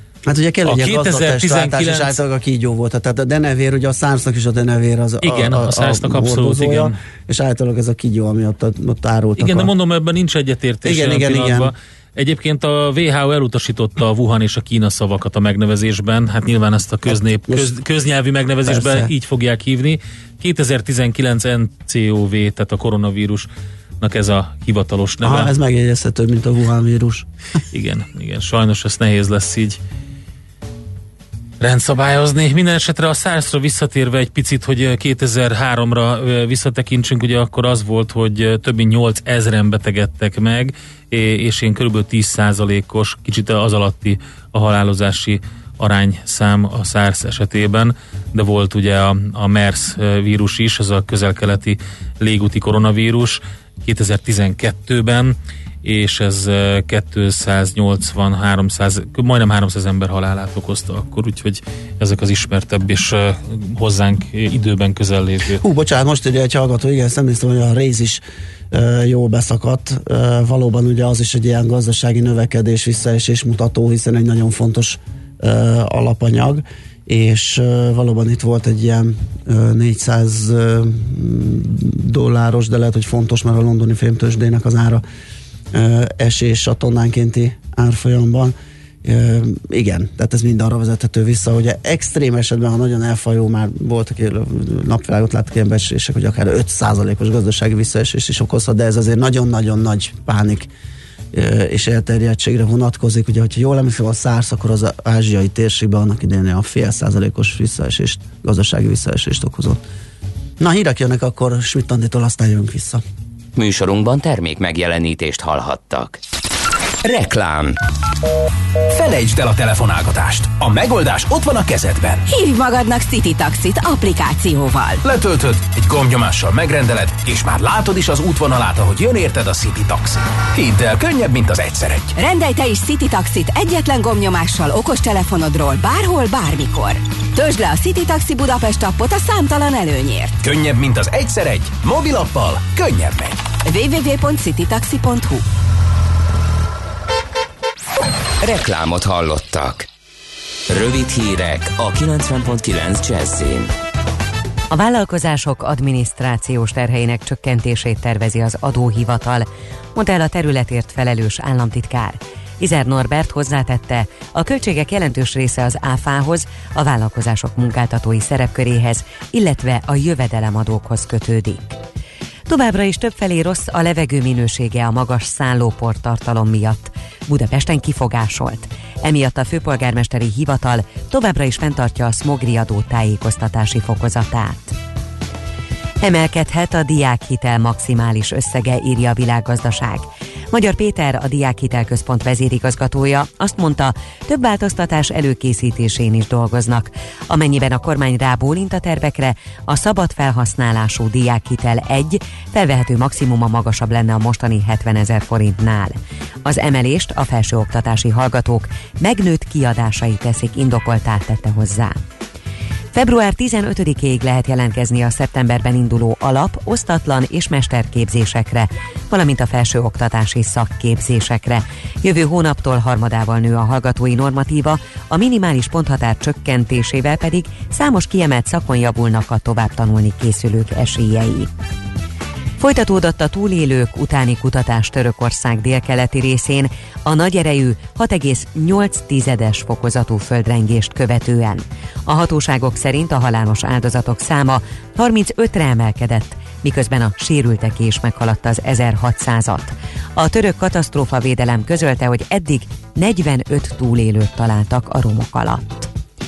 Hát ugye kell A egy ilyen 2019 gazdatestváltás, és általában a kígyó volt. Tehát a denevér, ugye a szársznak is a denevér az Igen, a SARS-nak abszolút, hordozója, igen. És általában ez a kígyó, ami ott, ott árultak. Igen, a... de mondom, ebben nincs egyetértés. Igen, igen, igen. Egyébként a WHO elutasította a Wuhan és a Kína szavakat a megnevezésben, hát nyilván ezt a köznép, most- köz, köznyelvi megnevezésben Persze. így fogják hívni. 2019 NCOV, tehát a koronavírusnak ez a hivatalos neve. Aha, ez megjegyezhető, mint a Wuhan vírus. Igen, igen, sajnos ez nehéz lesz így rendszabályozni. Minden esetre a SARS-ra visszatérve egy picit, hogy 2003-ra ö, visszatekintsünk, ugye akkor az volt, hogy ö, több mint 8 ezeren betegedtek meg, és én kb. 10%-os, kicsit az alatti a halálozási arányszám a SARS esetében, de volt ugye a, a MERS vírus is, az a közelkeleti légúti koronavírus 2012-ben, és ez eh, 280 300, majdnem 300 ember halálát okozta akkor, úgyhogy ezek az ismertebb és hozzánk időben közel lévő. Hú, bocsánat, most ugye egy hallgató, igen, ezt emlékszem, hogy a rész is jól beszakadt. Valóban ugye az is egy ilyen gazdasági növekedés, visszaesés mutató, hiszen egy nagyon fontos alapanyag, és uh, valóban itt volt egy ilyen uh, 400 uh, dolláros, de lehet, hogy fontos, mert a londoni fémtősdének az ára esés a tonnánkénti árfolyamban. Igen, tehát ez mind arra vezethető vissza, hogy extrém esetben, ha nagyon elfajó, már voltak ilyen napvilágot láttak ilyen becslések, hogy akár 5%-os gazdasági visszaesés is okozhat, de ez azért nagyon-nagyon nagy pánik és elterjedtségre vonatkozik. Ugye, hogyha jól emlékszem a SARS, akkor az ázsiai térségben annak idején a fél százalékos visszaesést, gazdasági visszaesést okozott. Na, hírek jönnek, akkor Schmidt Anditól aztán jövünk vissza. Műsorunkban termék megjelenítést hallhattak. Reklám. Felejtsd el a telefonálgatást. A megoldás ott van a kezedben. Hívj magadnak City Taxit applikációval. Letöltöd, egy gombnyomással megrendeled, és már látod is az útvonalát, ahogy jön érted a City Taxi. Hidd el, könnyebb, mint az egyszer egy. Rendelj te is City Taxit egyetlen gomnyomással okostelefonodról bárhol, bármikor. Töltsd le a City Taxi Budapest appot a számtalan előnyért. Könnyebb, mint az egyszer egy. Mobilappal könnyebb megy. www.citytaxi.hu Reklámot hallottak. Rövid hírek a 90.9 Jazzin. A vállalkozások adminisztrációs terheinek csökkentését tervezi az adóhivatal, mondta el a területért felelős államtitkár. Izer Norbert hozzátette, a költségek jelentős része az áfához, a vállalkozások munkáltatói szerepköréhez, illetve a jövedelemadókhoz kötődik. Továbbra is többfelé rossz a levegő minősége a magas szállóportartalom miatt. Budapesten kifogásolt. Emiatt a főpolgármesteri hivatal továbbra is fenntartja a smogriadó tájékoztatási fokozatát. Emelkedhet a diákhitel maximális összege, írja a világgazdaság. Magyar Péter, a Diákhitel Központ vezérigazgatója azt mondta, több változtatás előkészítésén is dolgoznak. Amennyiben a kormány rábólint a tervekre, a szabad felhasználású diákhitel egy felvehető maximuma magasabb lenne a mostani 70 ezer forintnál. Az emelést a felsőoktatási hallgatók megnőtt kiadásai teszik indokoltá tette hozzá. Február 15-ig lehet jelentkezni a szeptemberben induló alap, osztatlan és mesterképzésekre, valamint a felsőoktatási szakképzésekre. Jövő hónaptól harmadával nő a hallgatói normatíva, a minimális ponthatár csökkentésével pedig számos kiemelt szakon javulnak a tovább tanulni készülők esélyei. Folytatódott a túlélők utáni kutatás Törökország délkeleti részén a nagy erejű 6,8 fokozatú földrengést követően. A hatóságok szerint a halálos áldozatok száma 35-re emelkedett, miközben a sérültek is meghaladta az 1600-at. A török katasztrófa védelem közölte, hogy eddig 45 túlélőt találtak a romok alatt.